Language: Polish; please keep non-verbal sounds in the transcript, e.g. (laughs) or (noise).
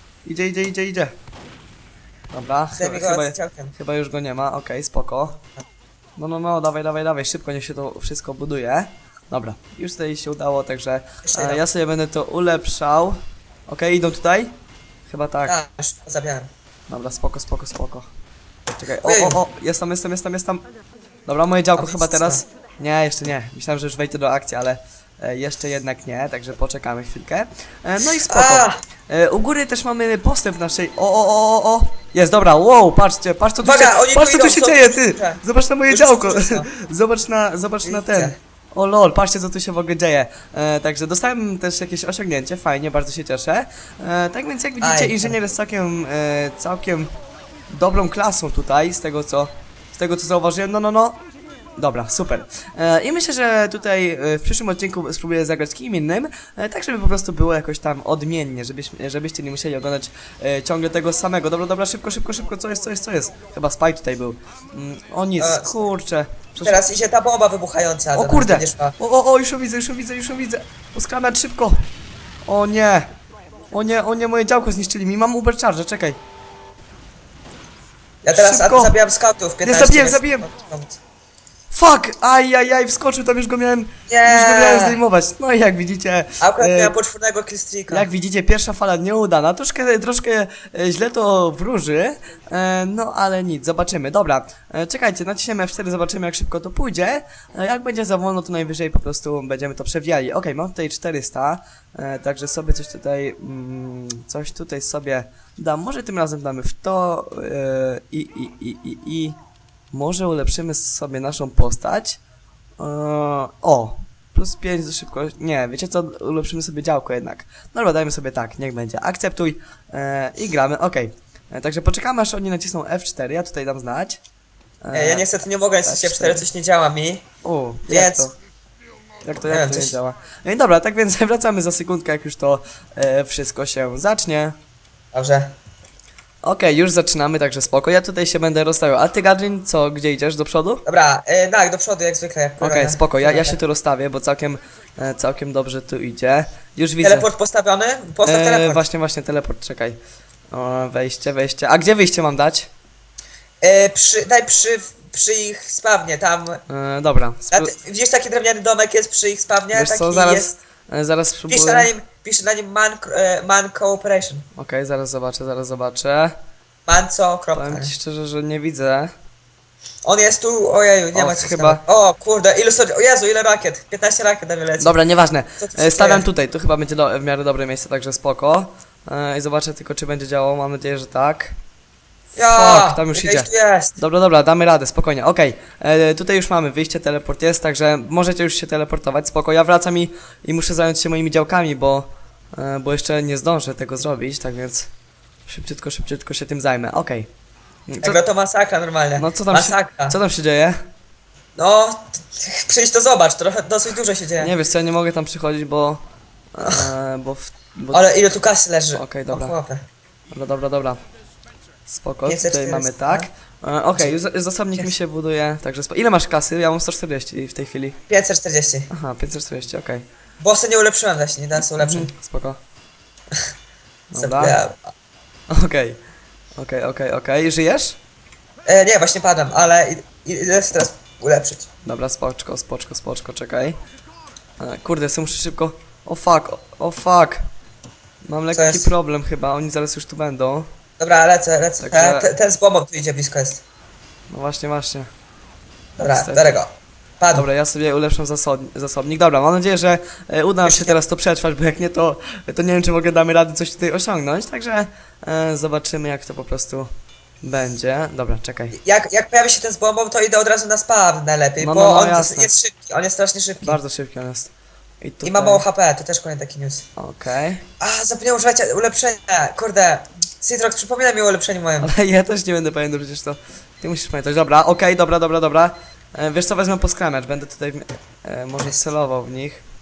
Idzie, idzie, idzie, idzie. Dobra, chyba, go chyba, z ciałkiem. chyba już go nie ma, okej, spoko. No, no, no, dawaj, dawaj, dawaj, szybko niech się to wszystko buduje. Dobra, już tutaj się udało, także e, ja sobie będę to ulepszał. Okej, idą tutaj? Chyba tak. A, już zabijałem. Dobra, spoko, spoko, spoko. Czekaj, o, o, o, jestem, jestem, jestem, jestem. Dobra, moje działko chyba teraz. Nie, jeszcze nie. Myślałem, że już wejdę do akcji, ale jeszcze jednak nie, także poczekamy chwilkę. E, no i spoko. E, u góry też mamy postęp naszej. O, o, o, o, o. Jest, dobra, wow, patrzcie, patrz co tu Uwaga, się, oni patrz co tu idą, się są dzieje, ty. Zobacz na moje Już działko. (laughs) Zobacz na, zobacz na ten. O lol, patrzcie co tu się w ogóle dzieje. E, także dostałem też jakieś osiągnięcie, fajnie, bardzo się cieszę. E, tak więc jak widzicie, Aj. inżynier jest całkiem, e, całkiem dobrą klasą tutaj, z tego co, z tego co zauważyłem. No, no, no. Dobra, super. E, I myślę, że tutaj e, w przyszłym odcinku spróbuję zagrać kim innym, e, tak żeby po prostu było jakoś tam odmiennie, żebyś, żebyście nie musieli oglądać e, ciągle tego samego. Dobra, dobra, szybko, szybko, szybko, co jest, co jest, co jest? Chyba Spy tutaj był. Mm, o nic, E, kurczę. Przecież- Teraz idzie ta bomba wybuchająca. o nas kurde! będzie szła. O, o, o, już ją widzę, już ją widzę, już ją widzę. Poskramiać szybko. O nie. O nie, o nie, moje działko zniszczyli mi. Mam Uber Charger, czekaj. Ja teraz Szybko. zabijam scoutów. 15 zabiłem, jest- zabiłem. Fuck! Aj, aj, aj, wskoczył, tam już go miałem, już go miałem zdejmować. No i jak widzicie, Akurat e, miałem poczwórnego killstreaka. jak widzicie, pierwsza fala nieudana, troszkę, troszkę e, źle to wróży, e, no ale nic, zobaczymy. Dobra, e, czekajcie, naciśniemy F4, zobaczymy jak szybko to pójdzie. E, jak będzie za wolno, to najwyżej po prostu będziemy to przewijali. Okej, mam tutaj 400, e, także sobie coś tutaj, mm, coś tutaj sobie dam. Może tym razem damy w to e, i, i, i, i, i może ulepszymy sobie naszą postać. E, o, plus 5 za szybko. Nie, wiecie co? Ulepszymy sobie działko jednak. Dobra, dajmy sobie tak, niech będzie. Akceptuj e, i gramy, okej. E, Także poczekamy aż oni nacisną F4, ja tutaj dam znać. E, Nie, ja niestety nie mogę nacisnąć F4. F4, coś nie działa mi. U, jak Więc- to? Jak to, Nie jak wiem, to nie coś- działa? No i dobra, tak więc (laughs) wracamy za sekundkę, jak już to e, wszystko się zacznie. Dobrze. Okej, już zaczynamy, także spoko. Ja tutaj się będę rozstawiał. A ty, Gadrin, co, gdzie idziesz? Do przodu? Dobra, e, tak, do przodu jak zwykle. Jak Okej, porada. spoko, ja, ja się tu rozstawię, bo całkiem, e, całkiem dobrze tu idzie. Już widzę. Teleport postawiony? Postaw E, teleport. właśnie, właśnie, teleport, czekaj. O, wejście, wejście. A gdzie wyjście mam dać? E, przy, daj przy, przy ich spawnie, tam... E, dobra. Na, Spró- ty, widzisz taki drewniany domek jest przy ich spawnie? wiesz taki co, zaraz, jest... e, zaraz Pisze na spróbuję. nim, pisze na nim man, e, man cooperation. Okej, zaraz zobaczę, zaraz zobaczę. Manco, kropka. Powiem ci szczerze, że nie widzę. On jest tu, ojeju, nie O, ma chyba- chyba. O kurde, ile sobie, o Jezu, ile rakiet, 15 rakiet na mnie leci. Dobra, nieważne. Co tu się E, stawiam dzieje? tutaj, tu chyba będzie do, w miarę dobre miejsce, także spoko. E, I zobaczę tylko, czy będzie działało, mam nadzieję, że tak. Ja, Fuck, tam już idzie. tu jest. Dobra, dobra, damy radę, spokojnie, okej. E, Tutaj już mamy wyjście, teleport jest, także możecie już się teleportować, spoko. Ja wracam i, i muszę zająć się moimi działkami, bo, e, bo jeszcze nie zdążę tego zrobić, tak więc szybciutko, szybciutko się tym zajmę, okej. Co, Jakby to masakra normalnie. no co tam, się, masakra. co tam się dzieje? No, przyjdź to zobacz, trochę, dosyć dużo się dzieje. Nie wiesz co, ja nie mogę tam przychodzić, bo... E, bo, w, bo Ale ile tu kasy leży. Okej, O dobra. chłopie. Dobra, dobra, dobra. Spoko, 500, tutaj mamy 400, tak. E, Okej, już zasobnik mi się buduje, także spo... Ile masz kasy? Ja mam 140 w tej chwili. 540. Aha, 540, okej. Bossy nie ulepszyłem właśnie, nie dałem sobie ulepszyć. Mhm, Spoko. (laughs) Dobra, okej. Okej, okej, okej. Żyjesz? E, nie, właśnie padam, ale i- i- idę sobie teraz ulepszyć. Dobra, spoczko, spoczko, spoczko, czekaj. E, Kurde, sobie muszę szybko... O fuck, o, o fuck. Mam lekki jest? problem chyba, oni zaraz już tu będą. Dobra, lecę, lecę. Także- Te, te, ten z bombą tu idzie, blisko jest. No właśnie, właśnie. Dobra, Niestety. biorę go. Padł. Dobra, ja sobie ulepszam zasob zasobnik. Dobra, mam nadzieję, że e, uda nam się teraz to przetrwać, bo jak nie, to, to nie wiem, czy mogę damy radę coś tutaj osiągnąć. Także e, zobaczymy, jak to po prostu będzie. Dobra, czekaj. Jak, jak pojawi się ten z bombą, to idę od razu na spawn najlepiej, No, bo no, no, on jasne. jest szybki, on jest strasznie szybki. Bardzo szybki on jest. I, tutaj... I ma mało HP, to też kolejny taki news. Okej. A, zapomniałem używać ulepszenia, kurde. Citrox, przypomina mi o ulepszeniu moim. Ale ja też nie będę pamiętał, przecież to... Ty musisz pamiętać. Dobra, okej, dobra, dobra, dobra. E, wiesz co, wezmę poskramiacz. Będę tutaj e, może celował w nich.